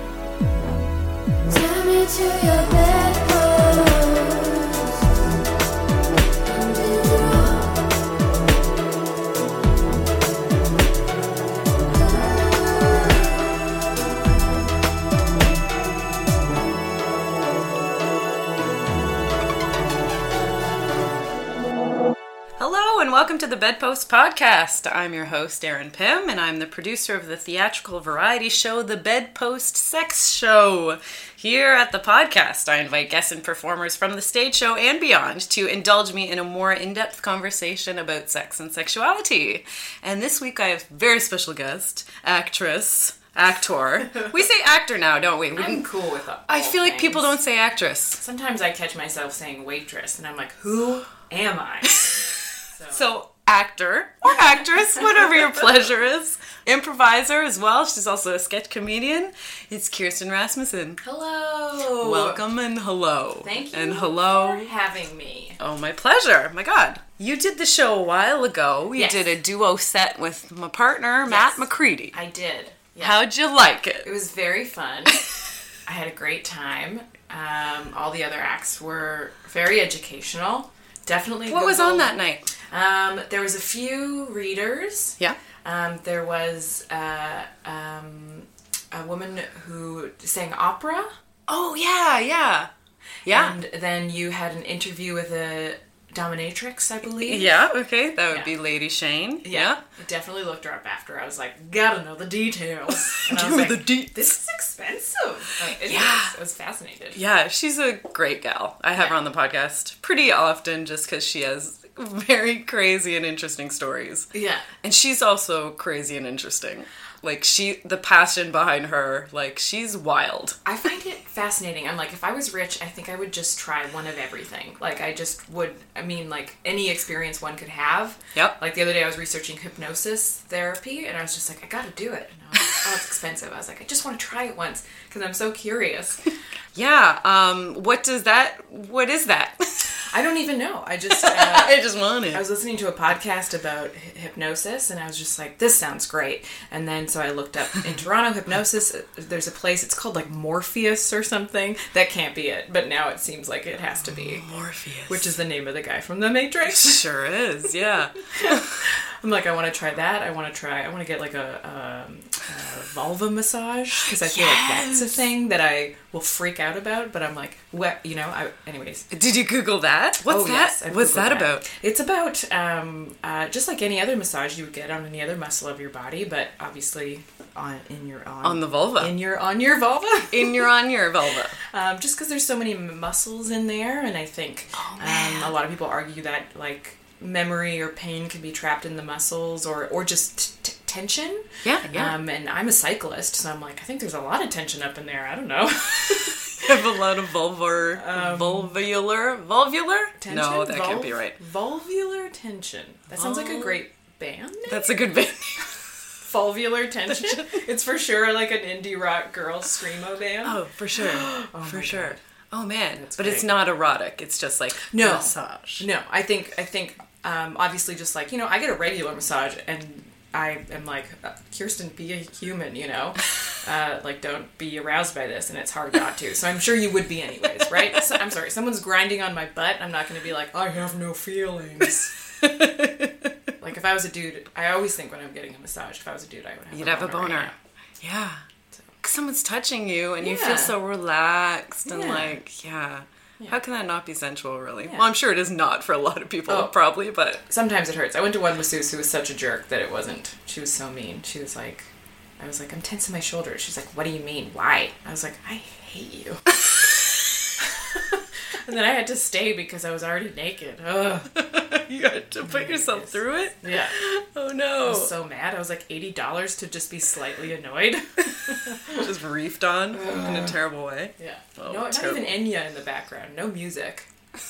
to your bedpost. To the Bedpost Podcast. I'm your host, Erin Pym, and I'm the producer of the theatrical variety show, The Bedpost Sex Show. Here at the podcast, I invite guests and performers from the stage show and beyond to indulge me in a more in depth conversation about sex and sexuality. And this week I have a very special guest, actress, actor. we say actor now, don't we? we I'm cool with all I feel like people don't say actress. Sometimes I catch myself saying waitress, and I'm like, who am I? So, actor or actress, whatever your pleasure is. Improviser as well. She's also a sketch comedian. It's Kirsten Rasmussen. Hello. Welcome and hello. Thank you And hello. for having me. Oh, my pleasure. My God. You did the show a while ago. You Yes. did a duo set with my partner, Matt Yes. McCready. I did. How'd you like It it? was very fun. I had a great time. Um, all the other acts were very educational. Definitely. What the was on that night? Um, there was a few readers. Yeah. Um, there was uh, um, a woman who sang opera. Oh, yeah, yeah. Yeah. And then you had an interview with a dominatrix, I believe. yeah, okay. That would Yeah. be Lady Shane. Yeah. I definitely looked her up after. I was like, gotta know the details. And I was like, the deets. this is expensive. Like, Yeah. is. I was fascinated. Yeah, she's a great gal. I have her on the podcast pretty often just because she has very crazy and interesting stories. Yeah. And she's also crazy and interesting. Like, she, the passion behind her, like, she's wild. I find it fascinating. I'm like, if I was rich, I think I would just try one of everything. Like, I just would, I mean, like, any experience one could have. Yep. Like, the other day I was researching hypnosis therapy, and I was just like, I gotta do it. And I was like, oh, it's expensive. I was like, I just wanna try it once, because I'm so curious. Yeah, um, what does that, what is that? I don't even know. I just, uh, I just want I was listening to a podcast about hy- hypnosis, and I was just like, "This sounds great." And then so I looked up in Toronto hypnosis. uh, There's a place. It's called like Morpheus or something. That can't be it, but now it seems like it has to be, Morpheus. which is the name of the guy from The Matrix. Sure is, yeah. I'm like, I want to try that. I want to try. I want to get like a, um, a vulva massage because I feel like that's a Yes. thing that I will freak out about. But I'm like, what? You know. I, anyways, Did you Google that? What's Oh, that? yes, What's Googled that about? It's about um, uh, just like any other massage you would get on any other muscle of your body, but obviously on in your on, On the vulva. in your on your vulva. In your on your vulva. um, just because there's so many muscles in there, and I think Oh, um, a lot of people argue that like memory or pain can be trapped in the muscles, or or just tension. Yeah, yeah. Um, and I'm a cyclist, so I'm like, I think there's a lot of tension up in there. I don't know. have a lot of vulvar, vulvular, vulvular? Um, tension. No, that can't be right. Vulvular tension. That sounds like a great band. name. That's a good band. Vulvular tension. it's for sure like an indie rock girl screamo band. Oh, for sure, for sure. Oh man, That's but it's not erotic. It's just like No. massage. No, I think I think um, obviously just like you know I get a regular massage and I am like uh, Kirsten, be a human, you know, uh, like don't be aroused by this, and it's hard not to. So I'm sure you would be anyways, right? So, I'm sorry, someone's grinding on my butt. I'm not going to be like I have no feelings. like if I was a dude, I always think when I'm getting a massage, if I was a dude, I would have. You'd a have a right boner. now. Yeah. someone's touching you and you feel so relaxed and Yeah. like, yeah. How can that not be sensual, really? Yeah. Well, I'm sure it is not for a lot of people, Oh. probably, but Sometimes it hurts. I went to one masseuse who was such a jerk that it wasn't. She was so mean. She was like, I was like, I'm tensing my shoulders. She's like, What do you mean? Why? I was like, I hate you. and then I had to stay because I was already naked. You had to put yourself Yes. through it. Yeah. Oh I no! was so mad. I was like eighty dollars to just be slightly annoyed. Just reefed on in a terrible way. yeah. Oh, no, not even Enya in the background. No music.